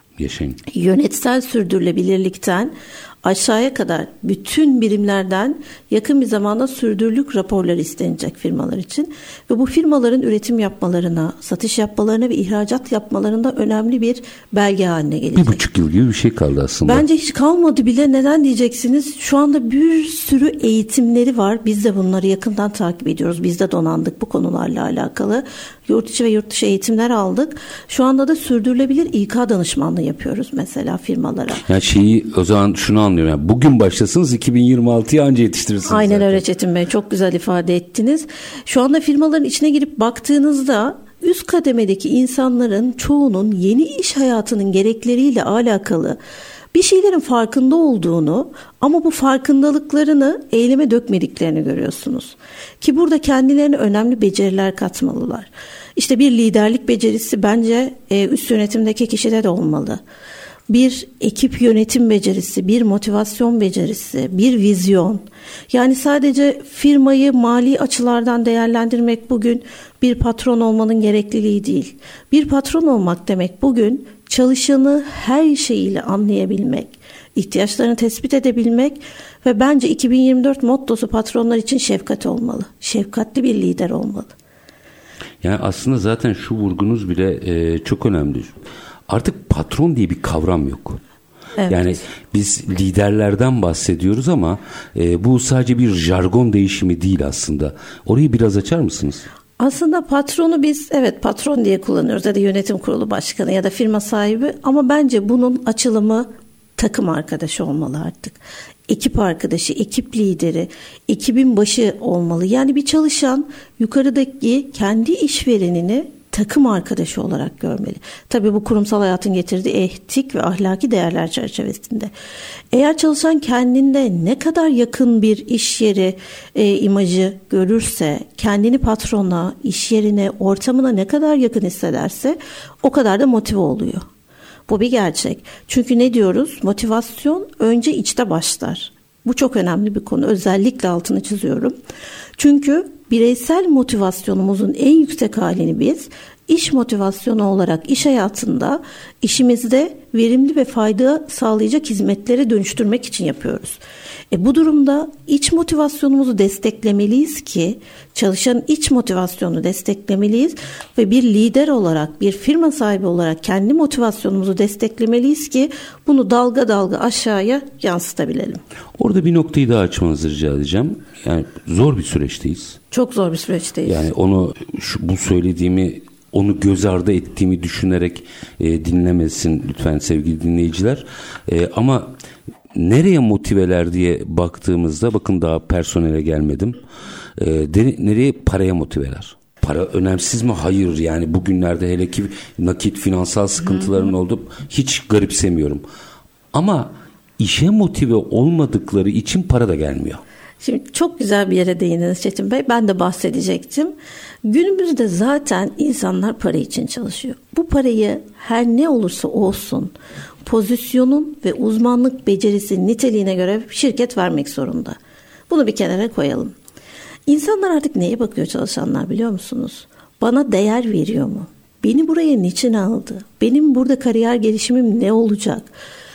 Yaşayın. Yönetsel sürdürülebilirlikten aşağıya kadar bütün birimlerden yakın bir zamanda sürdürülük raporları istenecek firmalar için ve bu firmaların üretim yapmalarına, satış yapmalarına ve ihracat yapmalarında önemli bir belge haline gelecek. Bir buçuk yıl gibi bir şey kaldı aslında. Bence hiç kalmadı bile. Neden diyeceksiniz? Şu anda bir sürü eğitimleri var. Biz de bunları yakından takip ediyoruz. Biz de donandık bu konularla alakalı. Yurt içi ve yurt dışı eğitimler aldık. Şu anda da sürdürülebilir İK danışmanlığı yapıyoruz mesela firmalara. Yani şeyi o zaman şunu anlıyorum. Yani bugün başlasınız 2026'ya anca yetiştirirsiniz. Aynen zaten. öyle Çetin Bey. Çok güzel ifade ettiniz. Şu anda firmaların içine girip baktığınızda üst kademedeki insanların çoğunun yeni iş hayatının gerekleriyle alakalı bir şeylerin farkında olduğunu ama bu farkındalıklarını eyleme dökmediklerini görüyorsunuz. Ki burada kendilerine önemli beceriler katmalılar. İşte bir liderlik becerisi bence e, üst yönetimdeki kişide de olmalı bir ekip yönetim becerisi, bir motivasyon becerisi, bir vizyon. Yani sadece firmayı mali açılardan değerlendirmek bugün bir patron olmanın gerekliliği değil. Bir patron olmak demek bugün çalışanı her şeyiyle anlayabilmek, ihtiyaçlarını tespit edebilmek ve bence 2024 mottosu patronlar için şefkat olmalı. Şefkatli bir lider olmalı. Yani aslında zaten şu vurgunuz bile e, çok önemli artık patron diye bir kavram yok. Evet. Yani biz liderlerden bahsediyoruz ama e, bu sadece bir jargon değişimi değil aslında. Orayı biraz açar mısınız? Aslında patronu biz evet patron diye kullanıyoruz ya da yönetim kurulu başkanı ya da firma sahibi ama bence bunun açılımı takım arkadaşı olmalı artık. Ekip arkadaşı, ekip lideri, ekibin başı olmalı. Yani bir çalışan yukarıdaki kendi işverenini takım arkadaşı olarak görmeli. Tabii bu kurumsal hayatın getirdiği etik ve ahlaki değerler çerçevesinde. Eğer çalışan kendinde ne kadar yakın bir iş yeri e, imajı görürse, kendini patrona, iş yerine, ortamına ne kadar yakın hissederse o kadar da motive oluyor. Bu bir gerçek. Çünkü ne diyoruz? Motivasyon önce içte başlar. Bu çok önemli bir konu. Özellikle altını çiziyorum. Çünkü bireysel motivasyonumuzun en yüksek halini biz iş motivasyonu olarak iş hayatında işimizde verimli ve fayda sağlayacak hizmetlere dönüştürmek için yapıyoruz. E bu durumda iç motivasyonumuzu desteklemeliyiz ki çalışan iç motivasyonu desteklemeliyiz ve bir lider olarak bir firma sahibi olarak kendi motivasyonumuzu desteklemeliyiz ki bunu dalga dalga aşağıya yansıtabilelim. Orada bir noktayı daha açmanızı rica edeceğim. Yani zor bir süreçteyiz. Çok zor bir süreçteyiz. Yani onu şu, bu söylediğimi onu göz ardı ettiğimi düşünerek e, dinlemesin lütfen sevgili dinleyiciler. E, ama nereye motiveler diye baktığımızda bakın daha personele gelmedim. E, de, nereye paraya motiveler? Para önemsiz mi? Hayır yani bugünlerde hele ki nakit finansal sıkıntıların oldu hiç garipsemiyorum. Ama işe motive olmadıkları için para da gelmiyor. Şimdi çok güzel bir yere değindiniz Çetin Bey. Ben de bahsedecektim. Günümüzde zaten insanlar para için çalışıyor. Bu parayı her ne olursa olsun pozisyonun ve uzmanlık becerisi niteliğine göre şirket vermek zorunda. Bunu bir kenara koyalım. İnsanlar artık neye bakıyor çalışanlar biliyor musunuz? Bana değer veriyor mu? Beni buraya niçin aldı? Benim burada kariyer gelişimim ne olacak?